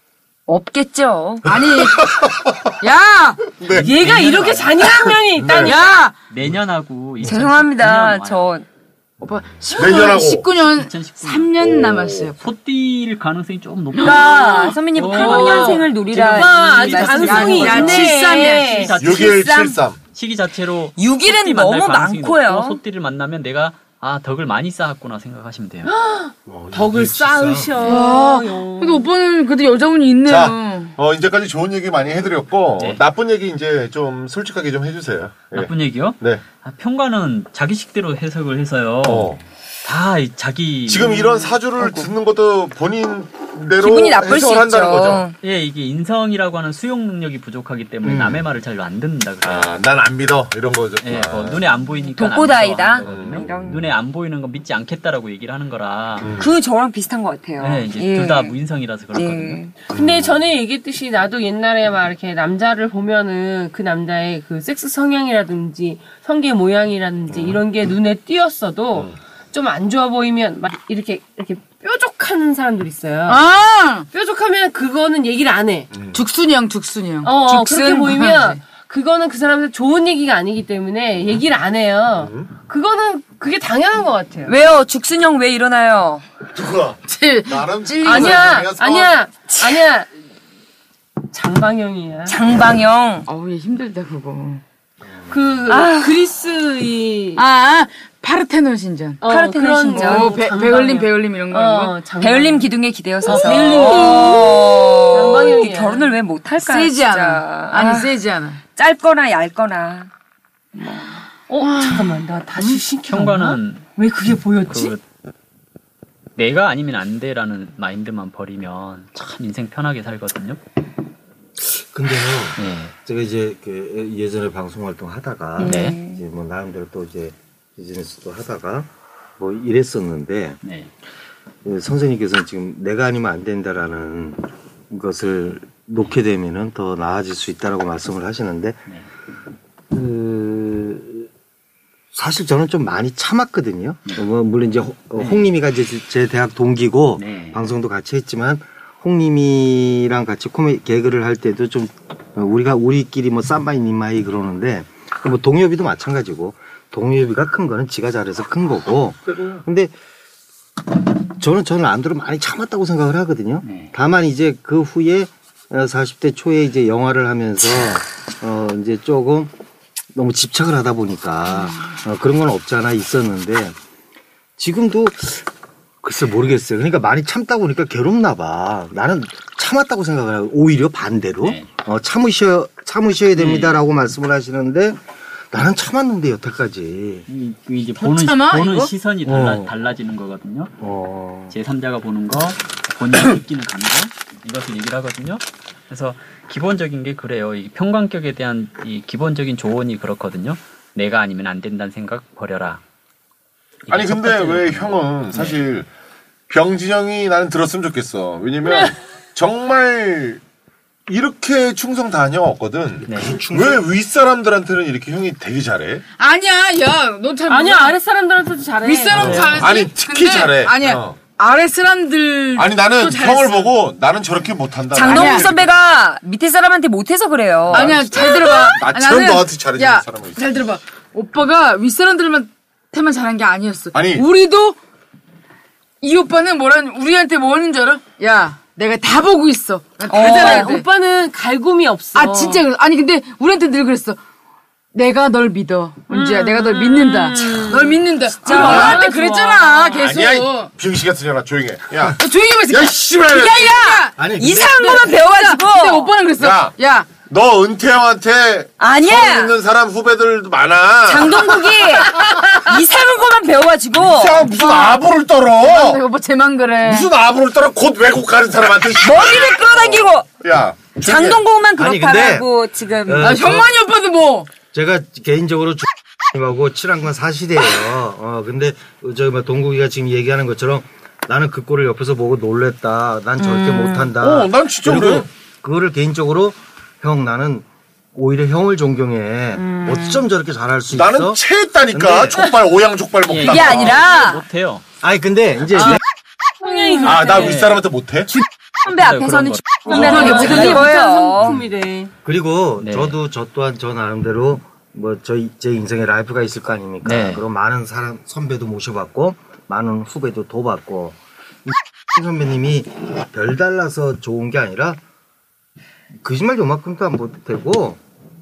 없겠죠. 아니. 야! 얘가 이렇게 잔인한 면이 있다니. 야! 내년하고 죄송합니다. 아, 저 19년, 19년, 2019년. 3년 오. 남았어요. 소띠일 가능성이 조금 높아요. 그러니까 선배님 오. 8년생을 노리라. 오빠, 이 아주 말씀이 가능성이 아니고. 있네. 칠삼이야, 자, 6일 73. 시기 자체로 6일은 소띠 만날 너무 가능성이 많고요. 높고 소띠를 만나면 내가 아 덕을 많이 쌓았구나 생각하시면 돼요. 네. 덕을 아, 와, 쌓으셔. 아, 근데 오빠는 그래도 여자분이 있네요. 자, 음. 어, 이제까지 좋은 얘기 많이 해드렸고 네. 나쁜 얘기 이제 좀 솔직하게 좀 해주세요. 예. 나쁜 얘기요? 네. 아, 평가는 자기식대로 해석을 해서요. 어. 다이 자기 지금 이런 사주를 듣는 것도 본인대로 기분이 나쁠 수 해석을 있죠. 한다는 거죠. 예 이게 인성이라고 하는 수용 능력이 부족하기 때문에 남의 말을 잘 안 듣는다 그래요. 음. 아, 난 안 믿어 이런 거죠. 예, 아. 뭐 눈에 안 보이니까 안 독보다이다. 좋아하는 거거든요. 음. 이런. 눈에 안 보이는 거 믿지 않겠다라고 얘기를 하는 거라. 그 저랑 비슷한 것 같아요. 예, 이제 예. 둘 다 무인성이라서 그렇거든요. 예. 근데 전에 얘기했듯이 나도 옛날에 막 이렇게 남자를 보면은 그 남자의 그 섹스 성향이라든지 성계 모양이라든지 이런 게 눈에 띄었어도 좀 안 좋아 보이면 막 이렇게 이렇게 뾰족한 사람들 있어요. 아! 뾰족하면 그거는 얘기를 안 해. 죽순이 형, 죽순이 형. 어, 어, 그렇게 죽순. 보이면 그거는 그 사람한테 좋은 얘기가 아니기 음. 때문에 얘기를 안 해요. 그거는 그게 당연한 것 같아요. 왜요? 죽순형 왜 일어나요? 누가 찔, 나름 찔리고. 아니야, 아니야, 아니야. 장방형이야. 장방형. 어우, 얘 힘들다, 그거. 그 아. 그리스 이 아, 아 파르테논 신전. 어, 카르테네 그런 신전. 거. 어, 배, 장방형. 배울림, 배울림 이런 거. 어. 어, 장방형. 배울림 아, 기둥에 기대어 서서. 배울림 기둥. 어. 장방형이야. 결혼을 왜 못할까? 세지 진짜. 않아. 아, 아니, 세지 않아. 짧거나 얇거나. 어, 잠깐만, 나 다시 신경과는 평가는 어? 왜 그게 보였지? 그 내가 아니면 안 돼라는 마인드만 버리면 참 인생 편하게 살거든요. 근데 예. 네. 제가 이제 그 예전에 방송 활동 하다가 네. 이제 뭐 나름대로 또 이제 비즈니스도 하다가 뭐 이랬었는데 네. 예, 선생님께서는 지금 내가 아니면 안 된다라는 것을 놓게 되면은 더 나아질 수 있다라고 말씀을 하시는데 그 사실 저는 좀 많이 참았거든요. 뭐 물론 이제 홍- 어, 홍님이가 이제 제- 제 대학 동기고 네. 방송도 같이 했지만 홍님이랑 같이 코미 개그를 할 때도 좀 어, 우리가 우리끼리 뭐 쌈마이 니마이 그러는데 뭐 동엽이도 마찬가지고 동엽이가 큰 거는 지가 잘해서 큰 거고 근데 저는 저는 안도를 많이 참았다고 생각을 하거든요. 네. 다만 이제 그 후에 어, 40대 초에 이제 영화를 하면서 어 이제 조금 너무 집착을 하다 보니까 어, 그런 건 없지 않아 있었는데 지금도 글쎄 모르겠어요. 그러니까 많이 참다 보니까 괴롭나 봐. 나는 참았다고 생각을 하고 오히려 반대로 네. 음. 어, 참으셔 참으셔야 됩니다라고 말씀을 하시는데 나는 참았는데 여태까지 이- 이 이제 보는, 참아, 보는 이거? 시선이 달라, 어. 달라지는 거거든요. 어 제3자가 보는 거, 본인이 느끼는 감정, 이것을 얘기를 하거든요. 그래서 기본적인 게 그래요. 이 평관격에 대한 이 기본적인 조언이 그렇거든요. 내가 아니면 안 된다는 생각 버려라. 이게 아니 첫 근데 번째로 네. 왜 그런 형은 거고. 사실 병진영이 나는 들었으면 좋겠어. 왜냐면 네. 정말 이렇게 충성 다녀 없거든. 네. 그렇죠. 왜 윗사람들한테는 이렇게 형이 되게 잘해? 아니야, 야, 너잘 아니야, 아랫사람들한테도 잘해. 어. 윗사람 잘하지? 네. 아니, 특히 잘해. 아니야, 어. 아랫사람들. 아니 나는 또 형을 잘했어. 보고 나는 저렇게 못한다. 장동국 아니야. 선배가 밑에 사람한테 못해서 그래요. 아니야, 잘 들어봐. 나처럼 나는- 너한테 잘해주는 야, 사람은 있어. 잘 들어봐. 오빠가 윗사람들한테만 잘한 게 아니었어. 아니. 우리도 이 오빠는 뭐라는 우리한테 뭐 하는 줄 알아? 야, 내가 다 보고 있어. 나다 어. 잘해야 돼. 오빠는 갈굼이 없어. 아 진짜 그래. 아니 근데 우리한테 늘 그랬어. 내가 널 믿어. 은지야, 내가 널 믿는다. 널 믿는다. 진짜. 아, 우리한테 좋아. 그랬잖아, 계속. 아니야 이 병신 같은 년아 조용해. 야, 너 조용히 하면서. 야 씨발. 야, 야! 아니 이상한 것만 배워가지고. 근데 오빠는 그랬어. 야. 야, 너 은퇴형한테 아니야! 서울 있는 사람 후배들도 많아. 장동국이 이상한 것만 배워가지고 야, 무슨 어. 아부를 떨어? 오빠 뭐 쟤만 그래. 무슨 아부를 떨어? 곧 외국 가는 사람한테. 머리를 끌어당기고 야, 조용히 해. 장동국만 아니, 그렇다라고 지금 어, 아, 현만이 오빠도 뭐. 제가 개인적으로 주님하고 친한 건 사실이에요. 어, 근데 저기 뭐 동국이가 지금 얘기하는 것처럼 나는 그 꼴을 옆에서 보고 놀랬다. 난 절대 못한다. 어, 난 진짜 그리고 그래. 그거를 개인적으로 형 나는 오히려 형을 존경해. 음. 어쩜 저렇게 잘할 수 있어? 나는 체했다니까. 근데- 족발, 오양 족발 먹다가. 그게 아니라 예. 못해요. 아니 근데 이제 성향이 그렇대. 아, 나 네. 윗사람한테 못해? 선배 앞에서는 주 선배 그러니까 앞에서는 그게 이거예요. 무슨 성품이래. 그리고 네. 저도 저 또한 저 나름대로 뭐 저희 제 인생의 라이프가 있을 거 아닙니까? 네. 그럼 많은 사람 선배도 모셔봤고 많은 후배도 도봤고 이 선배님이 별달라서 좋은 게 아니라 거짓말 요만큼도 안 못되고